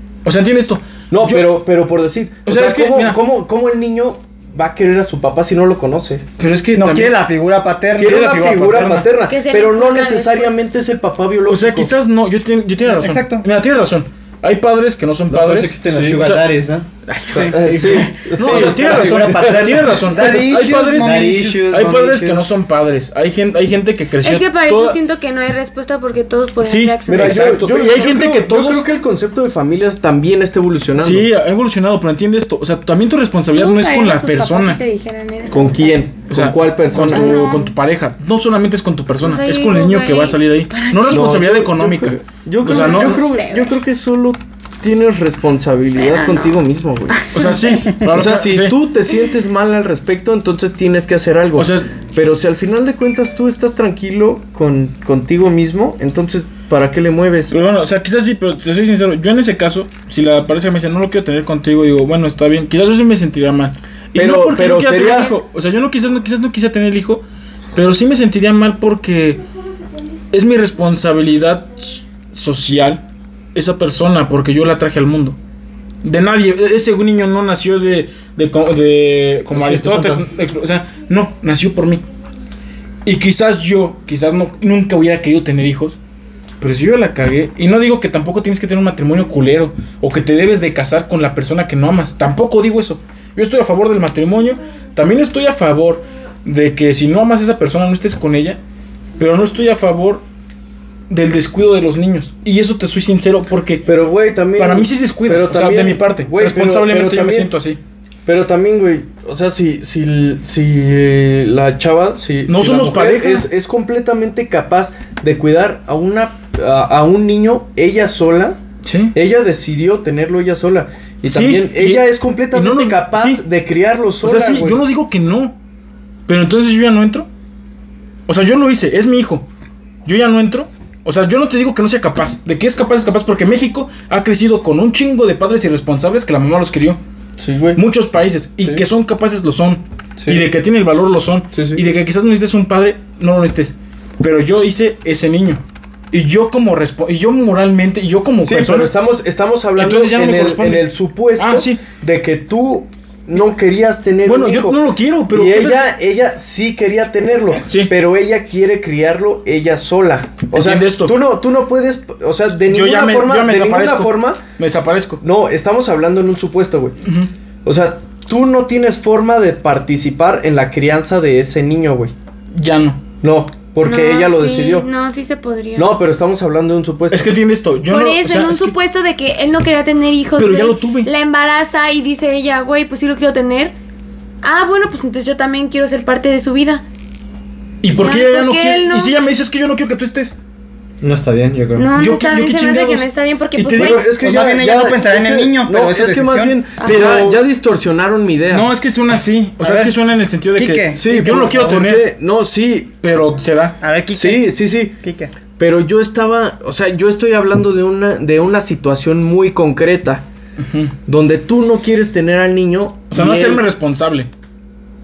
O sea, ¿entiendes esto? No, Yo- pero, pero por decir. O O, sea, sea, es que, ¿cómo, mira. cómo- cómo el niño va a querer a su papá si no lo conoce? Pero es que No también- quiere la figura paterna. Quiere una figura, paterna, Que se le pero no inculca necesariamente es el papá biológico. O sea, quizás no, yo, tiene- yo tiene razón. Exacto. Mira, tiene razón. Hay padres que no son Por eso padres. existen los Sí, sugar o sea, daddies, ¿no? Eh, No, sí. Sí, o sea, es tiene la razón. figura paterna. Tiene razón. Daddy Hay issues, padres, mommy hay issues, hay mommy padres que issues. no son padres. Hay gente, hay gente que creció. Es que para toda- eso siento que no hay respuesta porque todos pueden Sí, reaccionar. Mira, yo- Exacto. Pues yo- Y hay yo gente creo- que Yo todos- creo que el concepto de familias también está evolucionando. Sí, ha evolucionado, pero entiende esto. O sea, también tu responsabilidad no es con la persona. ¿Con quién? O ¿Con sea, cuál persona? Con tu, con tu pareja. No solamente es con tu persona, Pues ahí es con el niño digo, que va a güey, salir ahí. No No, responsabilidad yo- económica. Yo o creo, sea, no. yo, creo, sé, yo güey. creo que solo tienes responsabilidad contigo mismo, güey. O sea, sí. o sea, si sí. tú te sientes mal al respecto, entonces tienes que hacer algo. O sea- pero si al final de cuentas tú estás tranquilo con, contigo mismo, entonces ¿para qué le mueves? Pero bueno, o sea, quizás sí, pero te soy sincero. Yo en ese caso, si la pareja me dice, no lo quiero tener contigo, digo, bueno, está bien. Quizás yo sí me sentiría mal. Y Pero- no porque pero no quiera sería- tener hijo. O sea, yo no quizás, no quizás no quise tener el hijo, pero sí me sentiría mal porque es mi responsabilidad s- social esa persona, porque yo la traje al mundo. De nadie, E- ese niño no nació de, de, co- de- como Espíritu Aristóteles, ex- o sea, no, nació por mí. Y quizás yo, quizás no, nunca hubiera querido tener hijos, pero si yo la cagué, y no digo que tampoco tienes que tener un matrimonio culero o que te debes de casar con la persona que no amas, tampoco digo eso. Yo estoy a favor del matrimonio, también estoy a favor de que si no amas a esa persona no estés con ella, pero no estoy a favor del descuido de los niños. Y eso te soy sincero porque Pero, güey, también... para mí sí es descuido, Pero o sea, de mi parte. güey, pero- Responsablemente yo pero me también- siento así. Pero también, güey, o sea, si, si, si eh, la chava, si... No si la somos mujer pareja. Es, es completamente capaz de cuidar a una... A, a un niño ella sola. Sí. Ella decidió tenerlo ella sola. Y Sí, también y- ella es y completamente no nos- capaz sí. de criarlo O sola. sea, sí, güey. yo no digo que no. Pero entonces yo ya no entro. O sea, yo lo hice, es mi hijo. Yo ya no entro. O sea, yo no te digo que no sea capaz. De que es capaz, es capaz. Porque México ha crecido con un chingo de padres irresponsables que la mamá los crió. Sí, güey. Muchos países. Y Sí. que son capaces lo son. Sí. Y de que tiene el valor lo son. Sí, sí. Y de que quizás no necesites un padre, no lo necesites. Pero yo hice ese niño. Y yo como respo- y yo moralmente, y yo como Sí, persona. pero estamos, estamos hablando Entonces ya no en, me el, corresponde. en el supuesto Ah, sí. de que tú no querías tener bueno, un yo hijo. no lo quiero, pero y ¿qué ella, ella sí quería tenerlo, Sí. pero ella quiere criarlo ella sola. O sea, Entiende esto. tú no, tú no puedes, o sea, de Yo ninguna ya me- forma, yo me de ninguna desaparezco. forma, Me desaparezco. no, estamos hablando en un supuesto, güey. Ujú. O sea, tú no tienes forma de participar en la crianza de ese niño, güey. Ya no. No, porque No, ella lo sí, decidió. No. No, sí se podría. pero estamos hablando de un supuesto. Es que tiene esto. Yo Por no, o eso, sea, en un es que- supuesto de que él no quería tener hijos. Pero ya güey, lo tuve. La embaraza y dice ella, güey, pues sí lo quiero tener. Ah, bueno, pues entonces yo también quiero ser parte de su vida. ¿Y por qué Ya, ella ya no porque quiere? él no. Y si ella me dices que yo no quiero que tú estés. No está bien, yo creo. No, Yo no qué- está yo bien. qué se me hace que chingados. no está bien porque, Y pues, te güey. Pero es que Pues ya, más bien ella no pensará es en el que- niño, pero no, es su es que más decisión. bien, Ajá. pero ya distorsionaron mi idea. No, es que suena así. O A sea, es ver. que suena en el sentido de que Quique. sí, yo no lo por- quiero porque- tener, No, sí, pero se da. A ver, Kike. sí, sí, sí. Kike. Pero yo estaba, o sea, yo estoy hablando de una, de una situación muy concreta. Donde tú no quieres tener al niño. O sea, y no él- hacerme responsable.